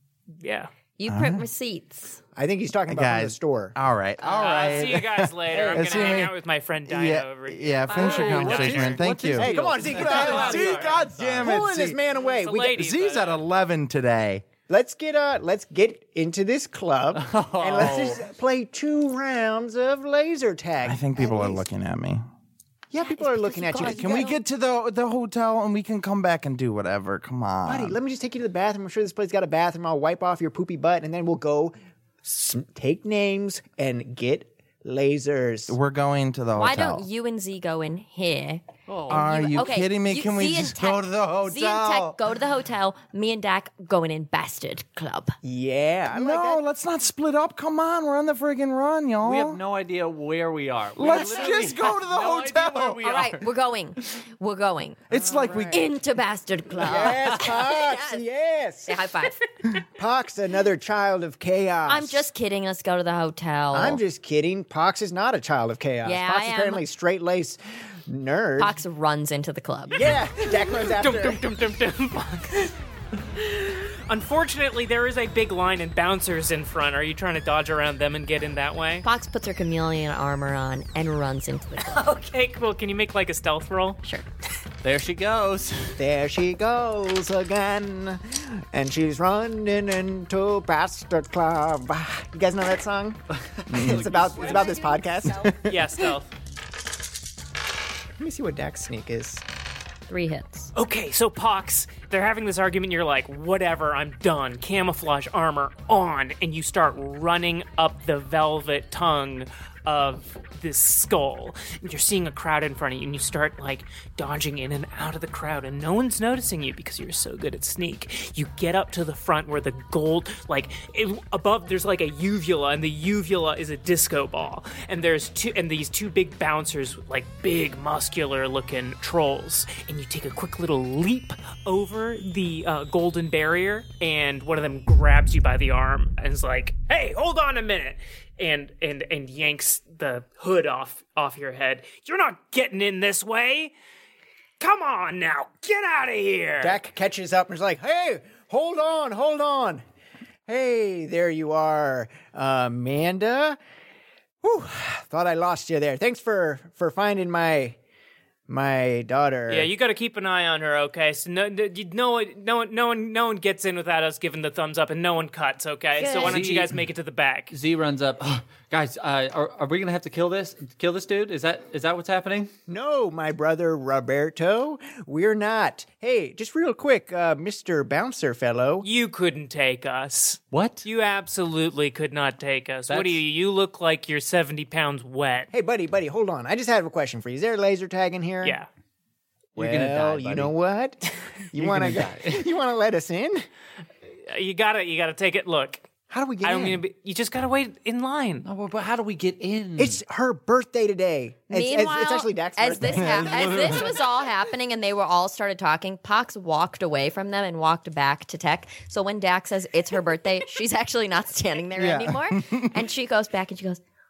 yeah. You print receipts. I think he's talking about from the Guys, store. all right, Ah, all I'll see you right. guys later. I'm It's gonna hang me. out with my friend Dino Yeah, over here. yeah. Finish your Hey, what's conversation, his- man. Thank what's his you. deal? Hey, come on, Zeke, get out of Zeke, here. Sorry. God damn it, Pulling this Zeke. man away. a We- lady. Z's at but- eleven today. let's get uh, let's get into this club and let's just play two rounds of laser tag. Oh. I think people are looking at me. Yeah, people are looking at you. guys Can we get to the the hotel and we can come back and do whatever? Come on. Buddy, let me just take you to the bathroom. I'm sure this place got a bathroom. I'll wipe off your poopy butt, and then we'll go s- take names and get lasers. We're going to the Why hotel. don't you and Z go in here? Are you okay, kidding me? Can we Z and just Tech- go to the hotel? Z and Tech go to the hotel. Me and Dak going in Bastard Club. Yeah, I'm like, no, that- let's not split up. Come on, we're on the friggin' run, y'all. We have no idea where we are. We Let's literally just go have to the no idea hotel. where we All are. right, we're going. We're going it's like we into Bastard Club. yes, Pox, yes. Say high five. Pox, another child of chaos. I'm just kidding. Let's go to the hotel. I'm just kidding. Pox is not a child of chaos. Yeah, Pox I is am. apparently straight laced nerd. Fox runs into the club. Yeah, Dak runs Dum, after. dum, dum, dum, dum, Fox. Unfortunately, there is a big line and bouncers in front. Are you trying to dodge around them and get in that way? Fox puts her chameleon armor on and runs into the club. Okay, cool. Can you make like a stealth roll? Sure. There she goes. There she goes again. And she's running into Bastard Club. You guys know that song? it's about it's about this podcast. Let Yeah, stealth. me see what Dak's sneak is. Three hits. Okay, so Pox, they're having this argument. You're like, whatever, I'm done. Camouflage armor on. And you start running up the velvet tongue of this skull. And you're seeing a crowd in front of you, and you start like dodging in and out of the crowd, and no one's noticing you because you're so good at sneak. You get up to the front where the gold, like it, above, there's like a uvula, and the uvula is a disco ball. And there's two, and these two big bouncers, with, like big, muscular looking trolls. And you take a quick little leap over the uh, golden barrier, and one of them grabs you by the arm and is like, hey, hold on a minute. And, and and yanks the hood off off your head. You're not getting in this way. Come on now, get out of here. Dak catches up and is like, hey, hold on, hold on. Hey, there you are, Amanda. Whew, thought I lost you there. Thanks for for finding my my daughter. Yeah, you got to keep an eye on her, okay? So no, no, you- no, one- no, one- no one, no one gets in without us giving the thumbs up, and no one cuts, okay? So why don't you Good. guys make it to the back? Z runs up. "Oh, guys, uh, are, are we gonna have to kill this? Kill this dude? Is that is that what's happening? No, my brother Roberto, we're not. Hey, just real quick, uh, Mr. Bouncer fellow. You couldn't take us. What? You absolutely could not take us. What do you? You look like you're seventy pounds wet. Hey, buddy, buddy, hold on. I just have a question for you. Is there a laser tag in here? Yeah. Well, gonna die, you buddy. know what? You want to you want to let us in? Uh, You gotta, you gotta take it. Look, How do we get I in? don't mean to be. You just gotta wait in line. Oh, but how do we get in? It's her birthday today. It's, it's- Meanwhile, it's actually Dax's as birthday. this hap- as this was all happening and they were all started talking, Pox walked away from them and walked back to Tech. So when Dax says it's her birthday, she's actually not standing there Yeah. anymore. And she goes back and she goes,